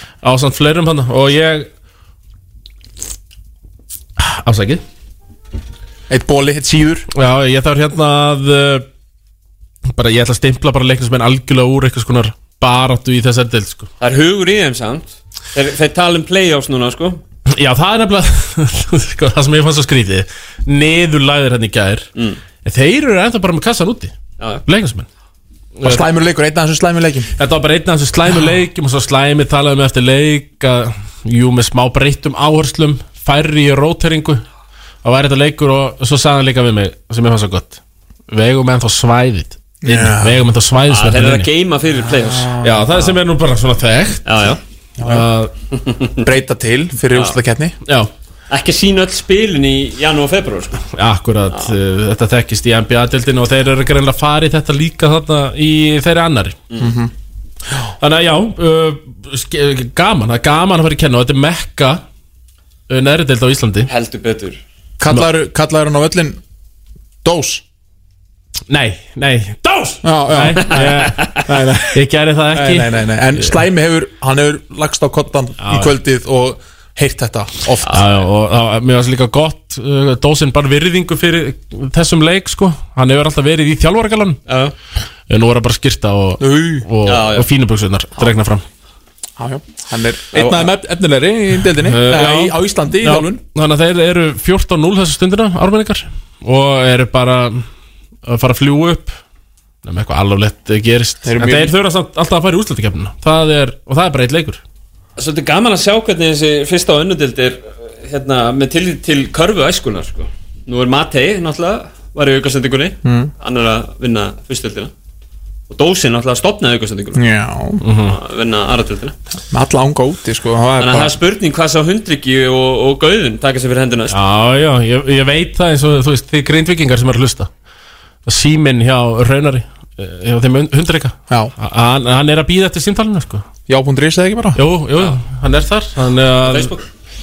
á samt fleirum hann og ég afsækið Eitt bóli, eitt síður Já, ég þarf hérna að uh, bara ég ætla að stimpla bara leiknismenn algjörlega úr eitthvað skonar baráttu í þessar del sko. Það er hugur í þeim samt Þeir, þeir tala um playoffs núna sko. Já, það er nefnilega sko, það sem ég fannst svo skrítið neðurlæðir hérna í gær Mm. en þeir eru ennþá bara með kassan úti leiknismenn Bara slæmur leikur, einn af þessum slæmur leikin Þetta var bara einn af þessu slæmu leikjum og svo slæmi talaðum við eftir leik að, jú, með smá breyttum áherslum færri í róteringu þá væri þetta leikur og svo sagði hann líka við mig sem ég fannst svo gott vegum ennþá svæðið inni, Já. vegum ennþá Að Ah, Þeir svæðisverðin eru að geima fyrir playoffs hérna Já, það er sem er nú bara svona þekkt Já, já Breyta til fyrir úrslitakeppni. Já Ekki sína öll spilin í janúar og februar sko. Akkurat, uh, þetta þekkist í NBA-dildinu og þeir eru greinlega farið þetta líka þarna í þeirri annari Mm. Mhm. Þannig að já, uh, ske- gaman, það er gaman að fara í kennu og þetta er mekka uh, neðri dild á Íslandi Heldur betur Kallaður kallaður hann á völlin Dós Nei, nei, dós Já, já Nei, ég- ég gerði það ekki. Nei, nei, nei, nei. En slæmi hefur, hann hefur lagst á kottan í já. kvöldið og heyrt þetta oft Já, já, og á, mér varst líka gott uh, dósin bara virðingu fyrir þessum leik sko, hann hefur alltaf verið í þjálfargalan Já En nú er það bara skýrta og, og, Já, já. og fínuböksunar dregna fram Já, já, hann er einn af þeim ef- efnilegri í deildinni Uh, Eh, uh, já. á Íslandi í Já, þjálfun Þannig að þeir eru 14-0 þessu stundina, ármenningar Og eru bara að fara að fljúa upp Nefnum eitthvað alveg gerist Þeir eru En mjög- þeir þurfa samt alltaf að fara í úrslutakefnina Það er, og það er bara eitt leikur Svolítið gaman að sjá hvernig þessi fyrsta og önnudildir hérna, með til, til körfu æskunar sko. Nú er Matei náttúrulega var í aukasendingunni Mm. annar að vinna fyrstildina og dósin alltaf stopnaði aukastendingur Já. Mhm. að vinna aðratöldina með alla ánga úti sko, það er Þannig að það bara, er spurning hvað sá hundryggi og, og gauðun taka sér fyrir hendina sko. Já, já, ég, ég veit það eins og þú veist, þið grindvikingar sem er að hlusta Síminn hjá Raunari eh, hjá þeim hundreika hann, hann er að býða eftir símtalinu sko. Já, búin drýst það ekki bara Jú, jú, hann er þar hann, Facebook?